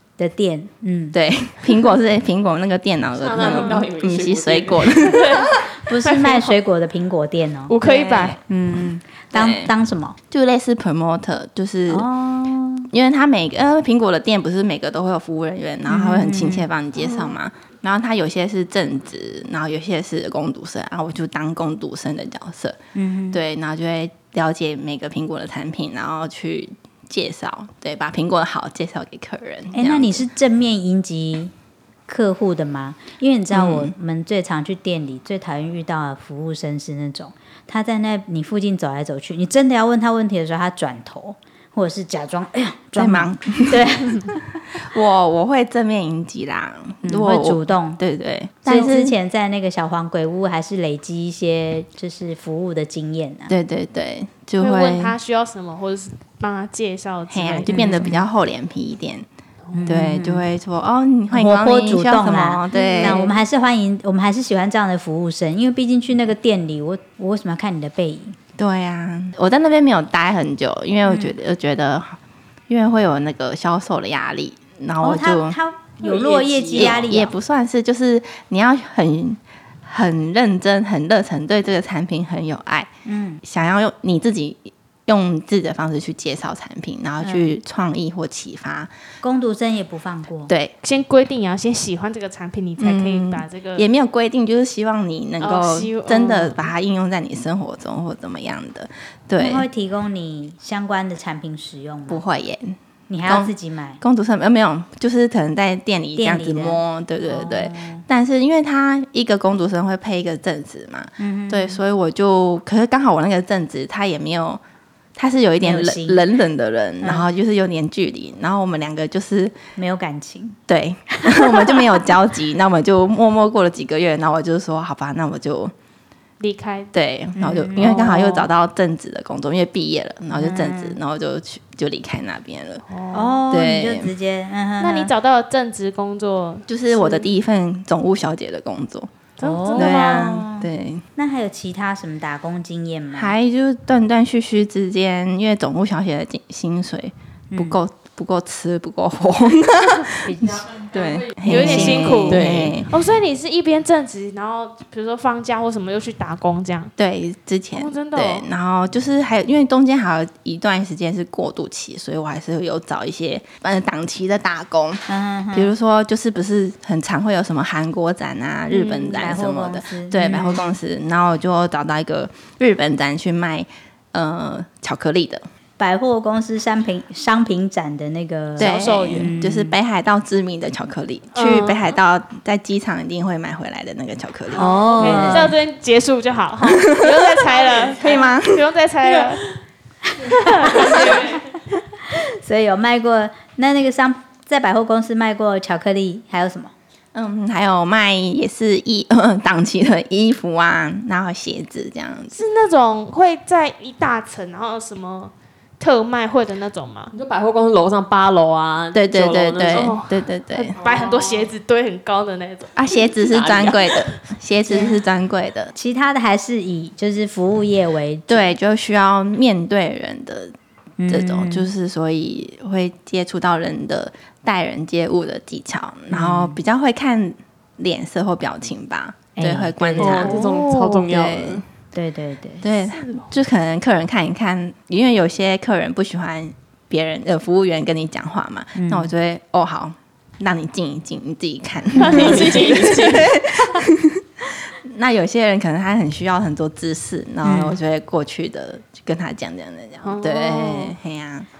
的店， 嗯，对，苹果是苹果那个电脑的上那那频道个以为嗯，水及果水店果的，不是卖水果的苹果店哦，五颗一百，嗯，当对当什么？就类似 promoter，就是哦，因为他每个呃苹果的店不是每个都会有服务人员，然后他会很亲嗯切帮你介绍嘛。哦然后他有些是正职，然后有些是工读生，然后我就当工读生的角色，嗯，对，然后就会了解每个苹果的产品，然后去介绍，对，把苹果的好介绍给客人。哎，这样那你是正面迎击客户的吗？因为你知道，我嗯们最常去店里最讨厌遇到的服务生是那种他在那你附近走来走去，你真的要问他问题的时候，他转头或者是假装哎呀在装忙，对， 我我会正面迎击啦，如果嗯会我主动对对，所以但之是前在那个小黄鬼屋，还是累积一些就是服务的经验啊。对对对，就会会问他需要什么，或者是帮他介绍之嘿呀、类就的。嗯变得比较厚脸皮一点。对，就会说哦，你欢迎活光泼临，主需要什动啦么？ 对，那我们还是欢迎，我们还是喜欢这样的服务生，因为毕竟去那个店里，我我为什么要看你的背影？对啊嗯呀、我在那边没有待很久，因为我觉得，我觉得，因为会有那个销售的压力，然后我就、哦他他有落业绩压力哦、也不算是，就是你要很很认真、很热忱，对这个产品很有爱，嗯，想要用你自己用自己的方式去介绍产品，然后去创意或启发，攻读生也不放过。对，先规定也要先喜欢这个产品，你才可以嗯把这嗯个也没有规定，就是希望你能哦够希望真的把它应用在你生活嗯中或怎么样的，对他，会提供你相关的产品使用吗？不，会耶。你还要自己买。工读生呃没有，就是可能在店里这样子店里的哦摸，对对对对。但是因为他一个工读生会配一个正职嘛，嗯对，所以我就可是刚好我那个正职他也没有，他是有一点没有冷心嗯冷冷的人，然后就是有点距离，然后我们两个就是没有感情，对， 我们就没有交集，那我们就默默过了几个月，然后我就说好吧，那我就离开。对，然后就、嗯因为刚好又找到正职的工作，因为毕业了，然后就正嗯职，然后就去就离开那边了。哦，你对就直接，嗯哼哼，那你找到了正职工作，就是我的第一份总务小姐的工作，真哦真的对吗？啊，对，那还有其他什么打工经验吗？还就是断断续续之间，因为总务小姐的薪薪水不够、嗯不够吃，不够 活，比 对，有一点辛苦对对哦，所以你是一边正职，然后比如说放假或什么又去打工这样。对，之前、哦真的哦对，然后就是还有，因为中间还有一段时间是过渡期，所以我还是有找一些反正档期的打工，嗯哼比如说就是不是很常会有什么韩国展啊、日本百展货什么公的，司对，嗯百货公司，然后我就找到一个日本展去卖呃巧克力的，百货公司商品商品展的那个对销售员嗯就是北海道知名的巧克力，嗯去北海道在机场一定会买回来的那个巧克力，哦 OK，到这边结束就 好，好不用再猜了，可以吗？不用再猜了。所以有卖过那那个商在百货公司卖过巧克力，还有什么？嗯，还有卖也是衣档期的衣服啊，然后鞋子这样子。是那种会在一大层，然后什么特卖会的那种吗？你说百货公司楼上八楼啊，对对九楼对那对种哦种对对对。摆很多鞋子堆很高的那种。啊，鞋子是专柜的，鞋子是专柜的，其他的还是以就是服务业为主对，嗯就需要面对人的这种，就是所以会接触到人的待人接物的技巧，然后比较会看脸色或表情吧，哎对，会观察哦，这种超重要的对。对对对，对，就可能客人看一看，因为有些客人不喜欢别人呃服务员跟你讲话嘛，那我就会哦好，让你静一静，你自己看。那有些人可能他很需要很多知识，然嗯后我就会过去的就跟他讲讲讲讲，对哦，嘿呀、